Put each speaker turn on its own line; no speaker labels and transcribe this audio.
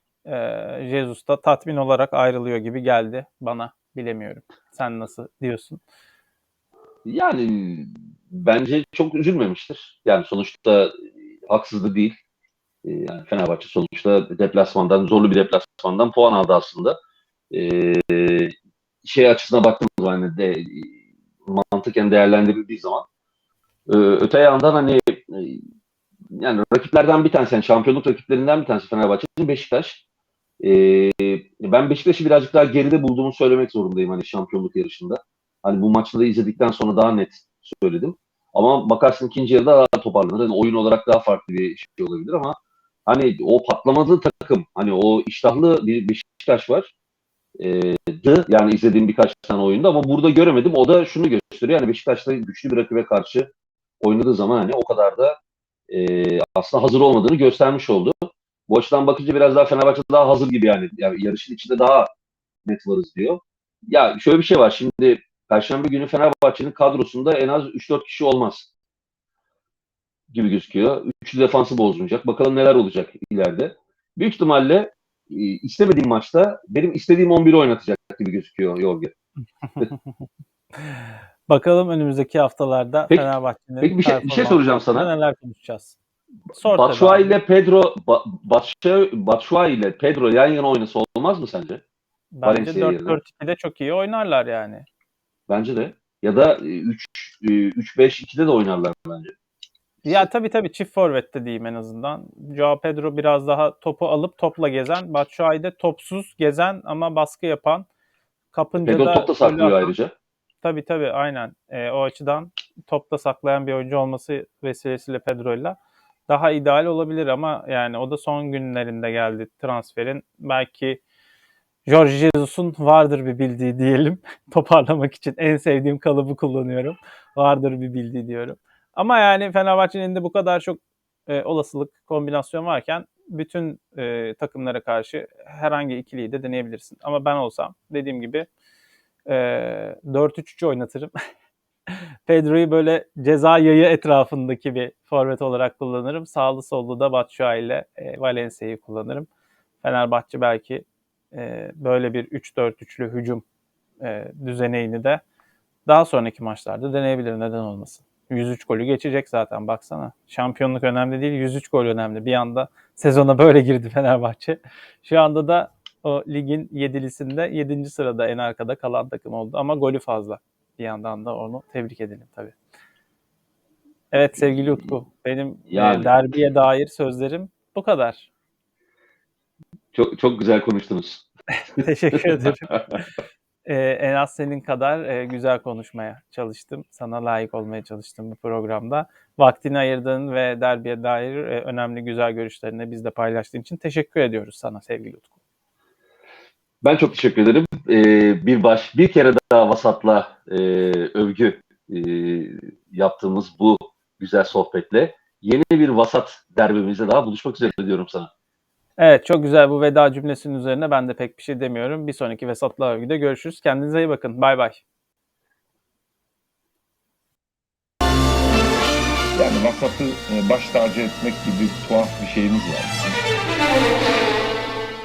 e, Jesus da tatmin olarak ayrılıyor gibi geldi bana. Bilemiyorum. Sen nasıl diyorsun?
Yani bence çok üzülmemiştir. Yani sonuçta haksız değil. Ee, Yani Fenerbahçe sonuçta deplasmandan, zorlu bir deplasmandan puan aldı aslında. Ee, şey açısına baktığımız zaman hani de mantıken değerlendirildiği zaman Ee, öte yandan hani e, yani rakiplerden bir tanesi, yani şampiyonluk rakiplerinden bir tanesi Fenerbahçe'nin Beşiktaş. Ee, ben Beşiktaş'ı birazcık daha geride bulduğumu söylemek zorundayım hani şampiyonluk yarışında. Hani bu maçları izledikten sonra daha net söyledim. Ama bakarsın ikinci yarıda daha toparlanır. Hani oyun olarak daha farklı bir şey olabilir ama hani o patlamalı takım, hani o iştahlı bir Beşiktaş var. Dı. yani izlediğim birkaç tane oyunda ama burada göremedim. O da şunu gösteriyor. Yani Beşiktaş'ta güçlü bir rakibe karşı oynadığı zaman hani o kadar da e, aslında hazır olmadığını göstermiş oldu. Bu açıdan bakınca biraz daha Fenerbahçe daha hazır gibi yani. yani yarışın içinde daha net varız diyor. Ya şöyle bir şey var. Şimdi Perşembe günü Fenerbahçe'nin kadrosunda en az 3-4 kişi olmaz gibi gözüküyor. Üçlü defansı bozmayacak. Bakalım neler olacak ileride. Büyük ihtimalle e, istemediğim maçta benim istediğim 11'i oynatacak gibi gözüküyor Yorge.
Bakalım önümüzdeki haftalarda
Peki-
Fenerbahçe'nin
peki bir şey- bir şey soracağım sana.
Neler konuşacağız? Sor
Batshuayi ile Pedro Ba- Batshuayi ile Pedro yan yana oynasa olmaz mı sence?
Bence
Valencia yerine.
4-4-2'de çok iyi oynarlar yani.
Bence de. Ya da e, 3 3-5-2'de de oynarlar bence.
Ya tabii tabii çift forvette diyeyim en azından. Joao Pedro biraz daha topu alıp topla gezen. Batshuayi de topsuz gezen ama baskı yapan. Kapınca
Pedro
da
top da saklıyor ayrıca.
Tabii tabii aynen. Ee, o açıdan topta saklayan bir oyuncu olması vesilesiyle Pedro'yla daha ideal olabilir ama yani o da son günlerinde geldi transferin. Belki Jorge Jesus'un vardır bir bildiği diyelim. Toparlamak için en sevdiğim kalıbı kullanıyorum. Vardır bir bildiği diyorum. Ama yani Fenerbahçe'nin de bu kadar çok e, olasılık, kombinasyon varken bütün e, takımlara karşı herhangi ikiliyi de deneyebilirsin. Ama ben olsam dediğim gibi e, 4-3-3 oynatırım. Pedro'yu böyle ceza yayı etrafındaki bir forvet olarak kullanırım. Sağlı sollu da Batshuayi ile e, Valencia'yı kullanırım. Fenerbahçe belki e, böyle bir 3-4-3'lü hücum e, düzeneğini de daha sonraki maçlarda deneyebilir. Neden olmasın? 103 golü geçecek zaten baksana. Şampiyonluk önemli değil, 103 gol önemli. Bir anda sezona böyle girdi Fenerbahçe. Şu anda da o ligin yedilisinde 7. sırada en arkada kalan takım oldu ama golü fazla. Bir yandan da onu tebrik edelim tabii. Evet sevgili Utku, benim e,
Yani.
derbiye dair sözlerim bu kadar.
Çok çok güzel konuştunuz.
Teşekkür ederim. Ee, en az senin kadar e, güzel konuşmaya çalıştım. Sana layık olmaya çalıştım bu programda. Vaktini ayırdığın ve derbiye dair e, önemli güzel görüşlerini bizle paylaştığın için teşekkür ediyoruz sana sevgili Utku.
Ben çok teşekkür ederim. Ee, bir baş, bir kere daha vasatla e, övgü e, yaptığımız bu güzel sohbetle yeni bir vasat derbimizde daha buluşmak üzere diyorum sana.
Evet çok güzel bu veda cümlesinin üzerine ben de pek bir şey demiyorum. Bir sonraki Vesat'la övgüde görüşürüz. Kendinize iyi bakın. Bay bay.
Yani vasatı e, baş tacı etmek gibi tuhaf bir şeyimiz var.